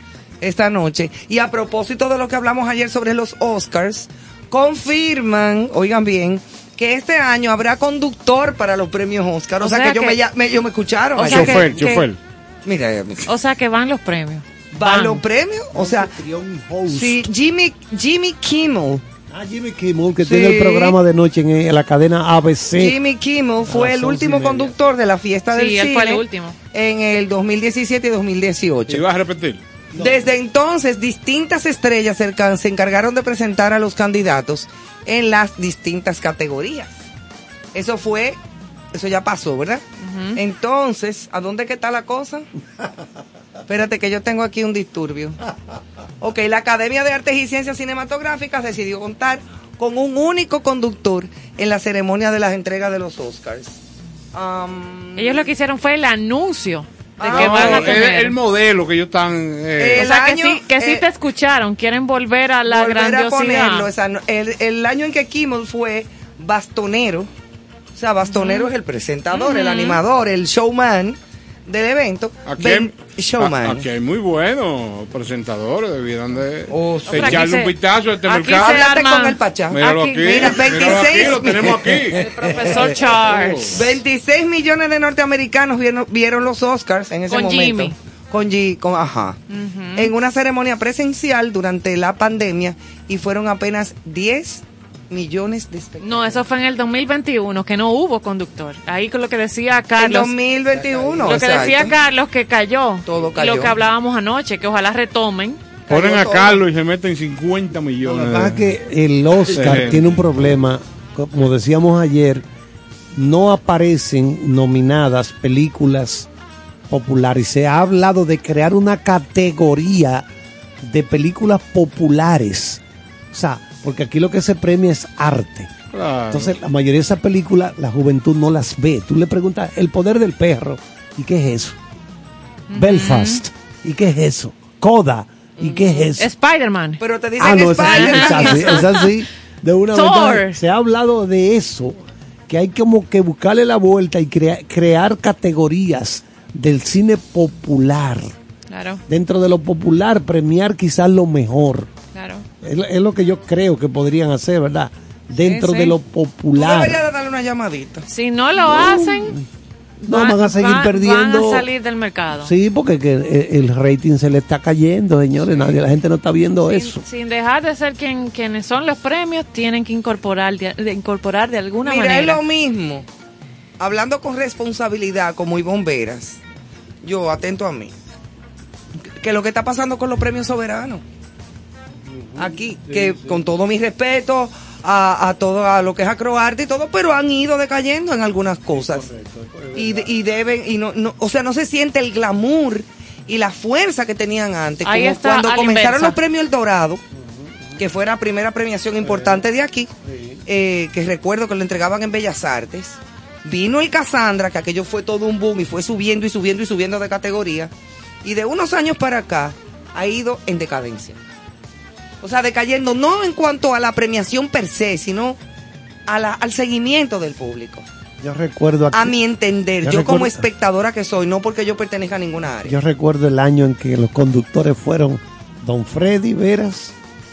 esta noche, y a propósito de lo que hablamos ayer sobre los Oscars, confirman, oigan bien, que este año habrá conductor para los premios Oscar. O, O sea, sea que, yo me, ya- me- ellos me escucharon. O sea chofer, que- chofer. Mira, eh, O sea que van los premios. ¿Van los premios? O sea, sí, Jimmy, Jimmy Kimmel. Ah, Jimmy Kimmel, que Sí. tiene el programa de noche en, en la cadena ABC. Jimmy Kimmel fue el último conductor de la fiesta del Sí, él cine fue el último. en el 2017 y 2018. ¿Y vas a repetir? Desde entonces, distintas estrellas se encargaron de presentar a los candidatos en las distintas categorías. Eso fue, eso ya pasó, ¿verdad? Entonces, ¿a dónde que está la cosa? Espérate que yo tengo aquí un disturbio. Ok, la Academia de Artes y Ciencias Cinematográficas decidió contar con un único conductor en la ceremonia de las entregas de los Oscars. Ellos lo que hicieron fue el anuncio de Ah, que No, van a el, tener. el modelo que ellos están... eh, El o sea, que año, sí, que sí eh, te escucharon, quieren volver a la volver a grandiosidad. ponerlo. esa no- el, el año en que Kimmel fue bastonero, o sea, bastonero es el presentador, el animador, el showman del evento. Aquí hay, showman. a- aquí hay muy buenos presentadores, debieran de Oh, sí. Echarle un se- vistazo a este aquí mercado. se con el Pachá. Míralo aquí, aquí, mira, míralo aquí, 26 lo tenemos aquí. Profesor Charles. 26 millones de norteamericanos vieron, vieron los Oscars en ese Con momento. Jimmy. Con G, con, ajá. En una ceremonia presencial durante la pandemia y fueron apenas 10 millones de espectadores. No, eso fue en el 2021, que no hubo conductor. Ahí con lo que decía En Carlos. 2021. lo que decía exacto. Carlos que cayó. Todo Y cayó. Lo que hablábamos anoche, que ojalá retomen. Ponen a todo. Carlos y se meten 50 Lo millones. de- pasa es que el Oscar Sí. tiene un problema, como decíamos ayer, no aparecen nominadas películas populares. Se ha hablado de crear una categoría de películas populares. O sea, porque aquí lo que se premia es arte. Claro. Entonces, la mayoría de esas películas, la juventud no las ve. Tú le preguntas, El poder del perro, ¿y qué es eso? Belfast, ¿y qué es eso? Coda, ¿y qué es eso? Spider-Man. Pero te dicen Ah, no, es así, Spider-Man. es así, es así. De una Thor. vez se ha hablado de eso, que hay como que buscarle la vuelta y crea- crear categorías del cine popular. Claro, Dentro de lo popular, premiar quizás lo mejor. claro. Es, lo- es lo que yo creo que podrían hacer, ¿verdad? Dentro sí. de lo popular. deberías de darle una llamadita. Si no lo hacen, No, van a seguir van- perdiendo. Van a salir del mercado. Sí, porque que el, el rating se le está cayendo, señores. Nadie, la gente no está viendo sin, eso. sin dejar de ser quien, quienes son los premios, tienen que incorporar de, de incorporar de alguna Mira, es manera. lo mismo. Hablando con responsabilidad, como y bomberas, yo atento a mí. Que lo que está pasando con los premios soberanos. Aquí, que con todo mi respeto a, a todo a lo que es acroarte y todo, pero han ido decayendo en algunas cosas. Y, y deben, y no, no, o sea, no se siente el glamour y la fuerza que tenían antes. Ahí como está, cuando comenzaron inversa. los premios El Dorado, que fue la primera premiación importante de aquí, eh, que recuerdo que lo entregaban en Bellas Artes. Vino el Cassandra, que aquello fue todo un boom y fue subiendo y subiendo y subiendo de categoría. Y de unos años para acá ha ido en decadencia. O sea, decayendo no en cuanto a la premiación per se, sino a la- al seguimiento del público. Yo recuerdo aquí, A mi entender, Yo yo, como espectadora que soy, no porque yo pertenezca a ninguna área. Yo recuerdo el año en que los conductores fueron Don Freddy Veras,